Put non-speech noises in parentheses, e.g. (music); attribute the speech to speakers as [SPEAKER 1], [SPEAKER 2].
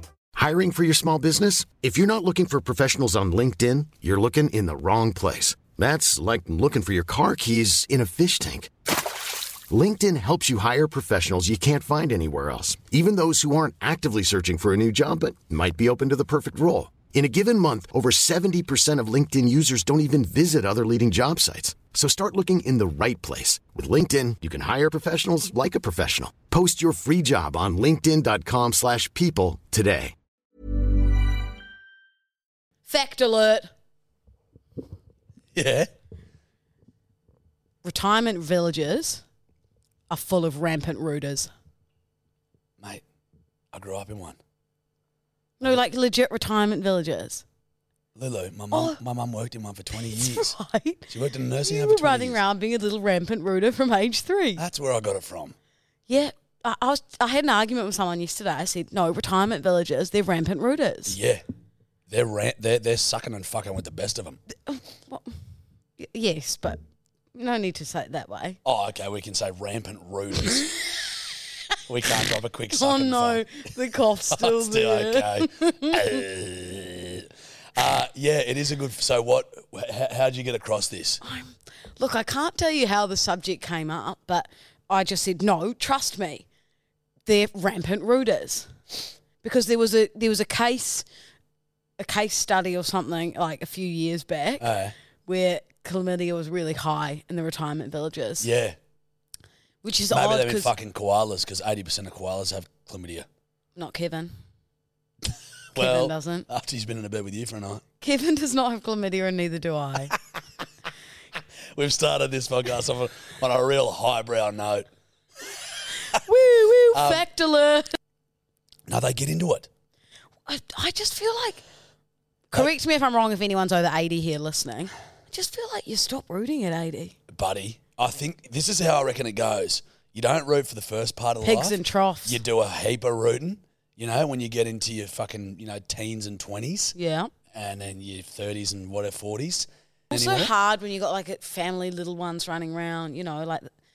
[SPEAKER 1] Hiring for your small business? If you're not looking for professionals on LinkedIn, you're looking in the wrong place. That's like looking for your car keys in a fish tank. LinkedIn helps you hire professionals you can't find anywhere else, even those who aren't actively searching for a new job but might be open to the perfect role. In a given month, over 70% of LinkedIn users don't even visit other leading job sites. So start looking in the right place. With LinkedIn, you can hire professionals like a professional. Post your free job on linkedin.com/people slash people today.
[SPEAKER 2] Fact alert.
[SPEAKER 3] Yeah.
[SPEAKER 2] Retirement villages are full of rampant rooters.
[SPEAKER 3] Mate, I grew up in one.
[SPEAKER 2] No, like legit retirement villages.
[SPEAKER 3] Lulu, my
[SPEAKER 2] Oh.
[SPEAKER 3] mum, my mum worked in one
[SPEAKER 2] (laughs)
[SPEAKER 3] for 20 years.
[SPEAKER 2] Right?
[SPEAKER 3] She worked in a nursing
[SPEAKER 2] You
[SPEAKER 3] Uh. home
[SPEAKER 2] were
[SPEAKER 3] for 20
[SPEAKER 2] running
[SPEAKER 3] years.
[SPEAKER 2] around being a little rampant rooter from age three.
[SPEAKER 3] That's where I got it from.
[SPEAKER 2] yeah. I, I, was, I had an argument with someone yesterday. I said, no, retirement villages, they're rampant rooters.
[SPEAKER 3] Yeah. They're, ran- they're, they're sucking and fucking with the best of them.
[SPEAKER 2] Y- yes, but no need to say it that way.
[SPEAKER 3] Oh, okay, we can say rampant
[SPEAKER 2] (laughs)
[SPEAKER 3] rooters. we can't drop a quick suck
[SPEAKER 2] Oh
[SPEAKER 3] in the (laughs) Oh,
[SPEAKER 2] no, the cough's still,
[SPEAKER 3] phone. Still
[SPEAKER 2] there. (laughs)
[SPEAKER 3] okay. uh, yeah, it is a good. So what? How, how'd you get across this?
[SPEAKER 2] Look, I can't tell you how the subject came up, but I just said, no, trust me. They're rampant rooters. Because there was a there was a case a case study or something like a few years back
[SPEAKER 3] Uh,
[SPEAKER 2] where chlamydia was really high in the retirement villages.
[SPEAKER 3] yeah,
[SPEAKER 2] Which is
[SPEAKER 3] maybe
[SPEAKER 2] odd
[SPEAKER 3] they've been
[SPEAKER 2] because
[SPEAKER 3] fucking koalas because eighty percent of koalas have chlamydia.
[SPEAKER 2] not Kevin. Kevin
[SPEAKER 3] Well,
[SPEAKER 2] doesn't.
[SPEAKER 3] after he's been in a bed with you for a night,
[SPEAKER 2] Kevin does not have chlamydia and neither do
[SPEAKER 3] (laughs)
[SPEAKER 2] I.
[SPEAKER 3] we've started this podcast off on a real highbrow note.
[SPEAKER 2] woo woo
[SPEAKER 3] Um,
[SPEAKER 2] fact alert.
[SPEAKER 3] Now they get into it.
[SPEAKER 2] I, I just feel like. Correct me if I'm wrong. If anyone's over eighty here listening, I just feel like you stop rooting at eighty.
[SPEAKER 3] buddy. I think this is how I reckon it goes. You don't root for the first part of
[SPEAKER 2] Pigs
[SPEAKER 3] life.
[SPEAKER 2] and troughs.
[SPEAKER 3] You do a heap of rooting, you know, when you get into your fucking, you know, teens and 20s
[SPEAKER 2] Yeah.
[SPEAKER 3] and then your 30s and whatever, 40s.
[SPEAKER 2] Also
[SPEAKER 3] Anyway.
[SPEAKER 2] hard when you got like a family little ones running around. You know, like